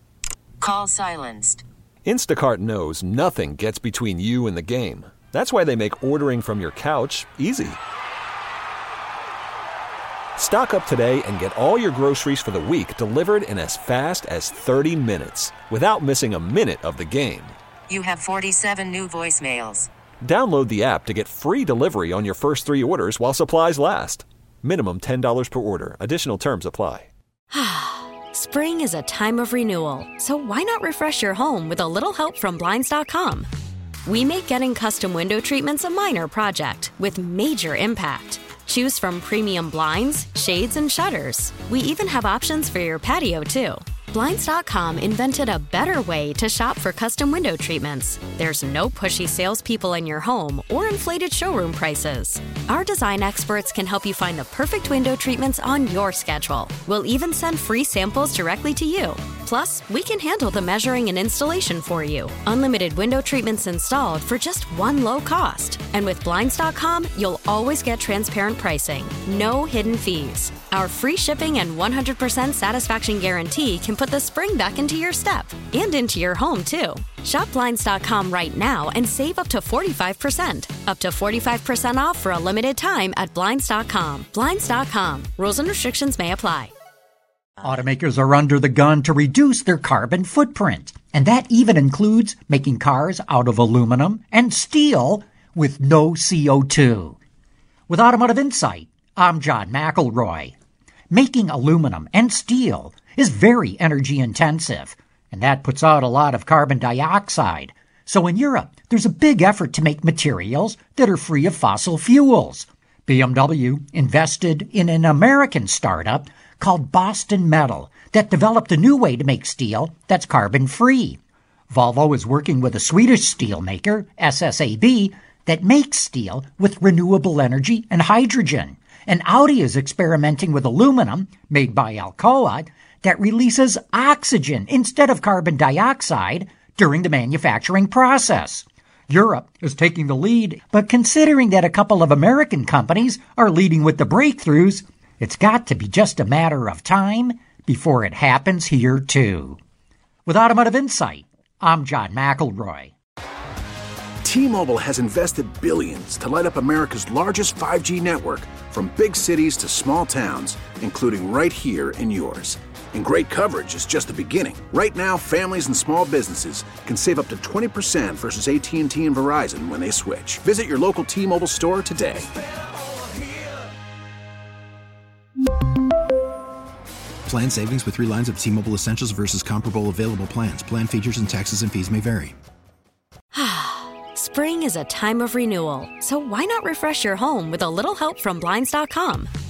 Call silenced. Instacart knows nothing gets between you and the game. That's why they make ordering from your couch easy. Stock up today and get all your groceries for the week delivered in as fast as 30 minutes without missing a minute of the game. You have 47 new voicemails. Download the app to get free delivery on your first three orders while supplies last. Minimum $10 per order. Additional terms apply. Spring is a time of renewal, so why not refresh your home with a little help from Blinds.com? We make getting custom window treatments a minor project with major impact. Choose from premium blinds, shades, and shutters. We even have options for your patio, too. Blinds.com invented a better way to shop for custom window treatments. There's no pushy salespeople in your home or inflated showroom prices. Our design experts can help you find the perfect window treatments on your schedule. We'll even send free samples directly to you. Plus, we can handle the measuring and installation for you. Unlimited window treatments installed for just one low cost. And with Blinds.com, you'll always get transparent pricing, no hidden fees. Our free shipping and 100% satisfaction guarantee can put the spring back into your step and into your home, too. Shop Blinds.com right now and save up to 45%. Up to 45% off for a limited time at Blinds.com. Blinds.com. Rules and restrictions may apply. Automakers are under the gun to reduce their carbon footprint, and that even includes making cars out of aluminum and steel with no CO2. With Automotive Insight, I'm John McElroy. Making aluminum and steel is very energy intensive, and that puts out a lot of carbon dioxide. So in Europe, there's a big effort to make materials that are free of fossil fuels. BMW invested in an American startup called Boston Metal that developed a new way to make steel that's carbon free. Volvo is working with a Swedish steel maker, SSAB, that makes steel with renewable energy and hydrogen. And Audi is experimenting with aluminum made by Alcoa that releases oxygen instead of carbon dioxide during the manufacturing process. Europe is taking the lead, but considering that a couple of American companies are leading with the breakthroughs, it's got to be just a matter of time before it happens here too. With Automotive Insight, I'm John McElroy. T-Mobile has invested billions to light up America's largest 5G network from big cities to small towns, including right here in yours. And great coverage is just the beginning. Right now, families and small businesses can save up to 20% versus AT&T and Verizon when they switch. Visit your local T-Mobile store today. Plan savings with 3 lines of T-Mobile Essentials versus comparable available plans. Plan features and taxes and fees may vary. Spring is a time of renewal, so why not refresh your home with a little help from Blinds.com?